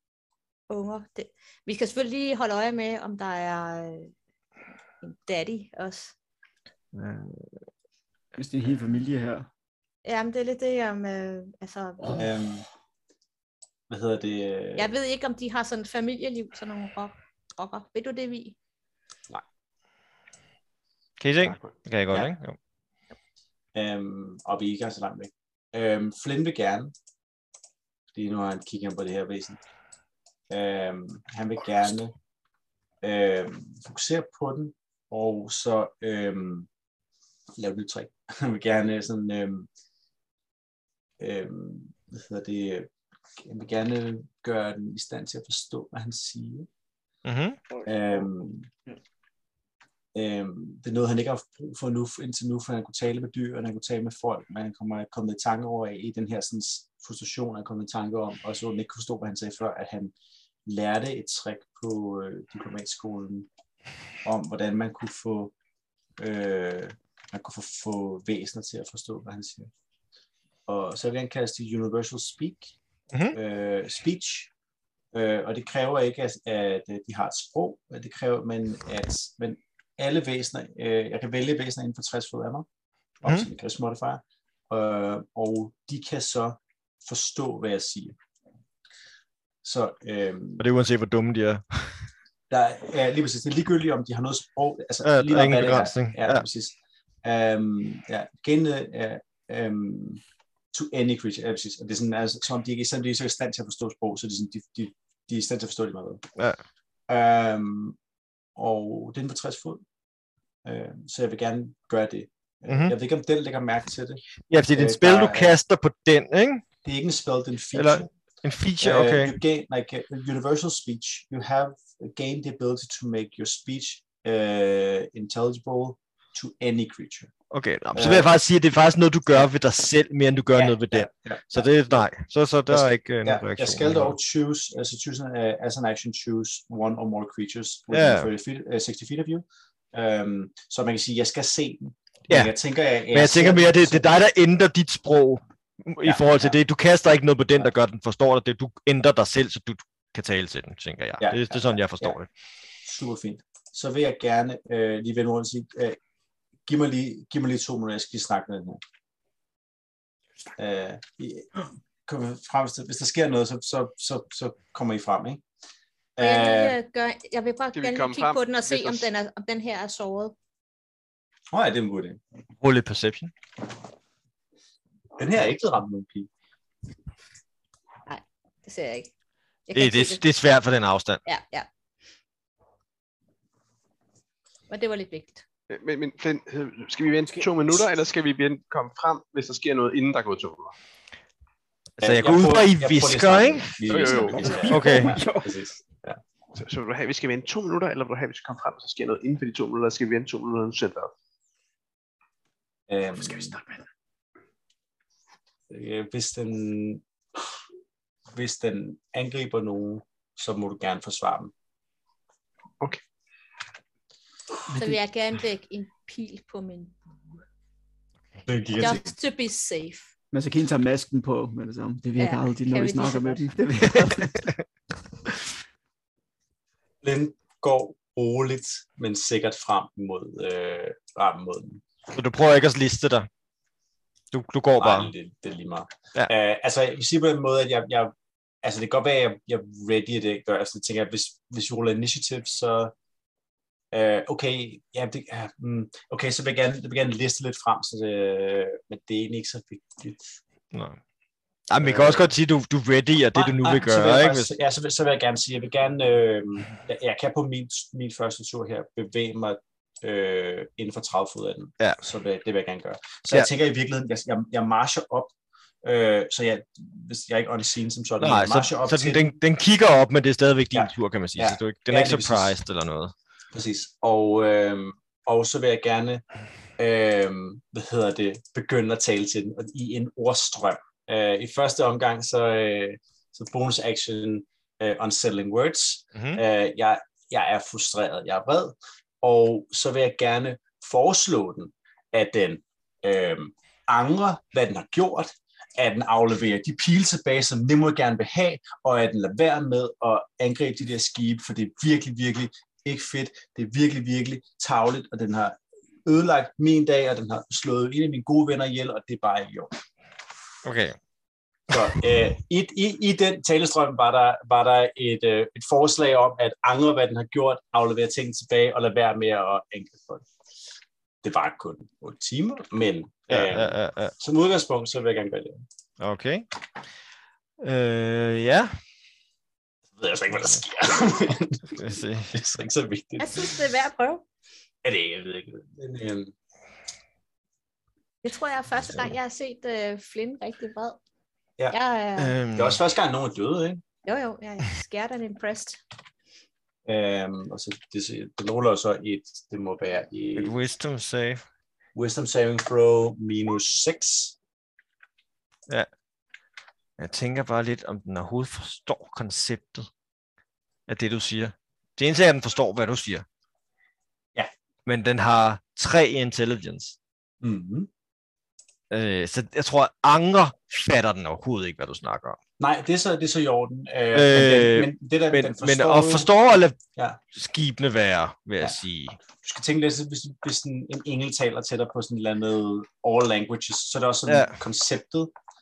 unger. Det, vi skal selvfølgelig lige holde øje med, om der er øh, en daddy også. Hvis det er en hel familie her. Jamen, det er lidt det, om, øh, altså, Åh. Øhm, hvad hedder det? jeg ved ikke, om de har sådan et familieliv, sådan nogle rock, rocker. Ved du det, vi? Kan I se? Det kan jeg godt, Ja. ja. ikke? Jo. Øhm, og vi er ikke er så langt væk. Øhm, Flynn vil gerne, fordi nu har han kigget på det her væsen. Øhm, han vil gerne øhm, fokusere på den, og så øhm, lave et nyt trick. Han vil gerne sådan, øhm, øhm, hvad hedder det, han vil gerne gøre den i stand til at forstå, hvad han siger. Mm-hmm. Øhm, øhm, det er noget, han ikke har haft brug for nu, indtil nu, for han kunne tale med dyr, og han kunne tale med folk, men han kommer kommet i tanke over i den her sådan, frustration, han er kommet i tanke om, og så han ikke kunne forstå, hvad han sagde før, at han lærte et trick på øh, diplomatskolen, om hvordan man kunne få, øh, man kunne få, få væsener til at forstå, hvad han siger. Og så vil han kaldes til Universal Speak, Mhm. øh, Speech, Øh, og det kræver ikke, at, at øh, de har et sprog, men det kræver, men at men alle væsener, øh, jeg kan vælge væsener inden for 60 fod af mig, op Mhm. til min Charisma modifier, øh, og de kan så forstå, hvad jeg siger. Så øh, Og det er uanset, hvor dumme de er. der er lige præcis, det er ligegyldigt, om de har noget sprog, altså Ja, der er lige meget, ingen hvad det begrænsning. Ja, ja. Ja. præcis. Øhm, ja, igen, uh, um, to any creature, ja, præcis. Og det er sådan, altså, som om de ikke selvom de ikke er i stand til at forstå sprog, så er de, sådan, de, de, de er i stand til at forstå det meget bedre. Ja. Øhm, og den på 60 fod, øh, så jeg vil gerne gøre det. Mm-hmm. Mhm. Jeg ved ikke, om den lægger mærke til det. Ja, fordi det er Øh, et spil, der du er- kaster på den, ikke? Det er ikke en spell, det er en feature. Eller- En feature, okay. Uh, you gain like uh, universal speech. You have gained the ability to make your speech uh, intelligible to any creature. Okay, nå, men så vil jeg faktisk sige, at det er faktisk noget, du gør ved dig selv, mere end du gør Ja, noget ved den. Ja, Så det er nej. Så, så der er Jeg skal- ikke uh, ja, nogen reaktion. jeg skal dog choose, altså choose an, uh, as an action, choose one or more creatures within Ja. 30 feet, uh, 60 feet of you. Um, så man kan sige, at jeg skal se den. Ja. Men jeg tænker, jeg, Men jeg tænker mere, det, det er dig, der ændrer dit sprog i Ja, forhold til ja. det. Du kaster ikke noget på den, der gør den, forstår dig det. Du ændrer dig selv, så du kan tale til den, tænker jeg. Ja, Det, det er ja, sådan, jeg ja, forstår ja. det. Super fint. Så vil jeg gerne øh, lige vende rundt og sige, øh, giv, mig lige, giv mig lige to minutter, jeg skal lige snakke med den her. Øh, I- kom frem, hvis der- hvis der sker noget, så, så, så, så kommer I frem, ikke? Jeg, Øh, lige, øh, gør, jeg vil bare Skal vi gerne lige komme kigge frem, på den og se, hvis der- om den, er, om den her er såret. Åh, ja, det er en god idé. Rulle lidt perception. Den her er ikke blevet ramt af nogen pige. Det ser jeg ikke. Jeg kan Det, ikke se det, det er svært for den afstand. Ja, ja. Men det var lidt vigtigt. Øh, Men, men Flint, øh, skal vi vente to minutter, eller skal vi vente, komme frem, hvis der sker noget, inden der går to minutter? Altså, jeg går ud fra, I visker, ikke? Jo, Jo, jo, jo. Okay. Ja, præcis. Ja. Så, så vil du have, at vi skal vente to minutter, eller vil du have, at vi skal komme frem, og så sker noget inden for de to minutter, eller skal vi vente to minutter, og så sætter Øhm, Hvorfor skal vi snakke med den? øh, hvis den, hvis den angriber nogen, så må du gerne forsvare dem. Så vil jeg gerne lægge en pil på min... Det gik Just to be safe. Man skal ikke tage masken på med det samme. Det virker Ja, ja, aldrig, kan når vi vi lige snakker så med godt. dem. Det virker Den går roligt, men sikkert frem mod, øh, frem mod den. Så du prøver ikke at liste dig. Du, du går bare. Nej, det, det er lige meget. Ja. Ja. Øh, altså, jeg vil sige på den måde, at jeg, jeg altså, det kan godt være, at jeg, jeg ready det ikke gør. Altså, jeg tænker, at hvis, hvis vi ruller initiativ, så øh, okay, ja, det, ja, mm, okay, så vil jeg gerne, jeg vil gerne liste lidt frem, så det, men det er egentlig ikke så vigtigt. Nej. Ej, men vi kan også godt sige, at du, du er ready, og det du nu Nej, vil nej, Ah, så vil gøre, jeg ikke? faktisk- Hvis- Ja, så vil, så vil jeg gerne sige, jeg vil gerne, øh, jeg, jeg kan på min, min første tur her bevæge mig øh, inden for 30 fod af den. Ja. Så vil, det vil jeg gerne gøre. Så Ja. jeg tænker i virkeligheden, jeg, jeg, jeg marcher op, øh, så jeg, hvis jeg er ikke on scene som sådan, Nej, jeg marcher så, op så til den, den, den kigger op, men det er stadigvæk din Ja. tur, kan man sige. Ja. Så du, er ikke- den er Ja, ikke lige præcis. surprised eller noget. Præcis. Og, øhm, og så vil jeg gerne, øhm, hvad hedder det, begynde at tale til den og i en ordstrøm. Øh, I første omgang, så, øh, så bonus action, øh, unsettling words. Mhm. Øh, jeg, jeg er frustreret, jeg er vred. Og så vil jeg gerne foreslå den, at den øhm, angrer, hvad den har gjort, at den afleverer de pile tilbage, som Nimrod gerne vil have, og at den lader være med at angribe de der skibe, for det er virkelig, virkelig ikke fedt. Det er virkelig, virkelig tavligt, og den har ødelagt min dag, og den har slået en af mine gode venner ihjel, og det er bare jo. Okay. Så øh, i, i, i den talestrøm var der, var der et, øh, et forslag om, at angre, hvad den har gjort, aflevere ting tilbage, og lade være med at angribe folk. Det var kun 8 timer, men Ja, øh, ja, ja, ja. som udgangspunkt, så vil jeg gerne gøre det. Okay. Øh, ja. Jeg ved altså ikke, hvad der sker. Skal vi se. det er så ikke så vigtigt. Jeg synes, det er værd at prøve. Er det, jeg ved ikke. Men, øhm, øh, Jeg tror, jeg er første gang, jeg har set uh, Flynn rigtig vred. Ja. Jeg er... Øhm, Mm. det er også første gang, nogen er døde, ikke? Jo, jo, jeg er scared and impressed. Øhm, og så det, det ruller så et, det må være et et wisdom save. wisdom saving throw minus 6. Jeg tænker bare lidt, om den overhovedet forstår konceptet af det, du siger. Det eneste er, at den forstår, hvad du siger. Ja. Men den har tre intelligence. Mm-hmm. Øh, så jeg tror, at anger fatter den overhovedet ikke, hvad du snakker om. Nej, det er så, det er så i orden. Øh, øh, Øh, men, den- men det der, Men, den men forstår, at forstå at lade Ja. skibene være, vil jeg Ja. sige. Du skal tænke lidt, så hvis, hvis en, en engel taler til dig på sådan et eller andet all languages, så er det også sådan Ja. ja. konceptet.